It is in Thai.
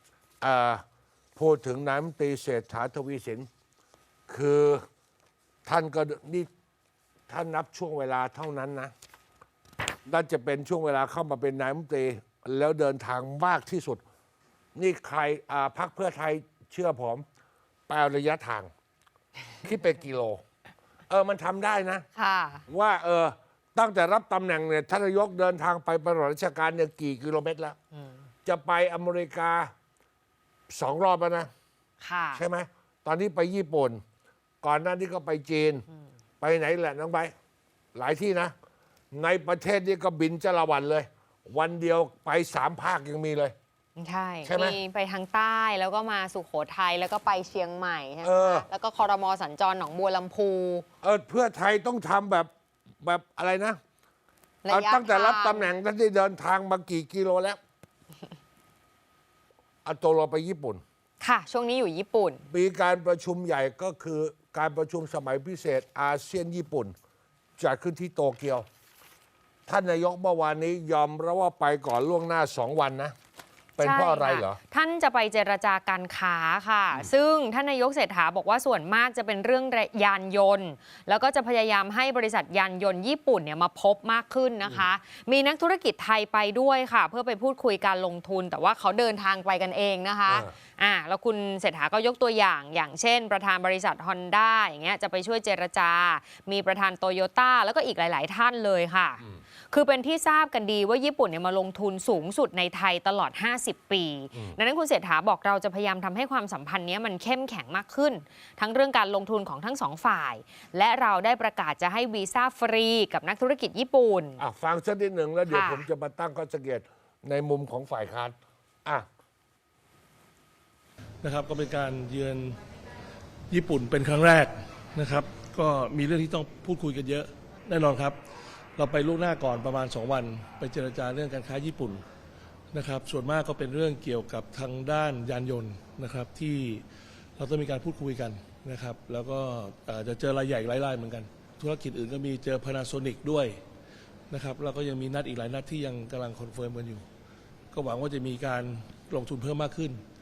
อาพูดถึงนายมนตรีเศรษฐาทวีสิน คือท่านก็นี่ท่านนับช่วงเวลาเท่านั้นนะน่าจะเป็นช่วงเวลาเข้ามาเป็นนายมนตรีแล้วเดินทางมากที่สุด นี่ใครอ่าพักเพื่อไทยเชื่อผมแปลระยะทาง คิดเป็นกิโล เออมันทำได้นะค่ะว่าเออ ตั้งแต่รับตำแหน่งเนี่ยท่านนายกเดินทางไปปฏิบัติราชการเนี่ยกี่กิโลเมตรแล้ว จะไปอเมริกาสองรอบแล้วนะ ค่ะ ใช่ไหมตอนนี้ไปญี่ปุ่น ก่อนหน้านี้ก็ไปจีน ไปไหนแหละน้องใบร์ทหลายที่นะ ในประเทศนี้ก็บินจะละวันเลย วันเดียวไปสามภาคยังมีเลย ใช่ใช่ไหมมีไปทางใต้แล้วก็มาสุโขทัยแล้วก็ไปเชียงใหม่ใช่ไหมเออคะแล้วก็คอรมอสัญจรหนองบัวลำพู เออเพื่อไทยต้องทำแบบ แบบอะไรนะระเอายะตั้งแต่รับทาง ตำแหน่งท่านได้เดินทางมากี่กิโลแล้วเอาตัวเราไปญี่ปุ่น ค่ะ ช่วงนี้อยู่ญี่ปุ่น มีการประชุมใหญ่ก็คือการประชุมสมัยพิเศษอาเซียนญี่ปุ่นจัดขึ้นที่โตเกียว ท่านนายกเมื่อวานนี้ยอมรับว่าไปก่อนล่วงหน้าสองวันนะ เป็นเพราะอะไรเหรอใช่ค่ท่านจะไปเจรจาการค้าค่ะ ซึ่งท่านนายกเศรษฐาบอกว่าส่วนมากจะเป็นเรื่องยานยนต์ แล้วก็จะพยายามให้บริษัทยานยนต์ญี่ปุ่นเนี่ยมาพบมากขึ้นนะคะ มีนักธุรกิจไทยไปด้วยค่ะ เพื่อไปพูดคุยการลงทุน แต่ว่าเขาเดินทางไปกันเองนะคะเอออ่าแล้วคุณเศรษฐาก็ยกตัวอย่าง อย่างเช่น ประธานบริษัทฮอนด้าอย่างเงี้ยจะไปช่วยเจรจา มีประธานโตโยต้าแล้วก็อีกหลาย ๆ ท่านเลยค่ะ คือเป็นที่ทราบกันดีว่าญี่ปุ่นเนี่ยมาลงทุนสูงสุดในไทยตลอด 50 ปี ดังนั้นคุณเศรษฐาบอกเราจะพยายามทำให้ความสัมพันธ์เนี้ยมันเข้มแข็งมากขึ้น ทั้งเรื่องการลงทุนของทั้งสองฝ่าย และเราได้ประกาศจะให้วีซ่าฟรีกับนักธุรกิจญี่ปุ่นอะฟังสักนิดหนึ่งแล้วเดี๋ยวค่ะผมจะมาตั้งข้อสังเกตในมุมของฝ่ายค้านอะนะครับก็เป็นการเยือนญี่ปุ่นเป็นครั้งแรกนะครับ ก็มีเรื่องที่ต้องพูดคุยกันเยอะแน่นอนครับ เราไปล่วงหน้าก่อนประมาณ 2 วัน ไปเจรจาเรื่องการค้าญี่ปุ่นนะครับส่วนมากก็เป็นเรื่องเกี่ยวกับทางด้านยานยนต์นะครับที่เราต้องมีการพูดคุยกันนะครับแล้วก็จะเจอรายใหญ่หลายรายเหมือนกัน ธุรกิจอื่นก็มีเจอ Panasonic ด้วยนะครับแล้วก็ยังมีนัดอีกหลายนัดที่ยังกำลังคอนเฟิร์มกันอยู่ ก็หวังว่าจะมีการลงทุนเพิ่มมากขึ้น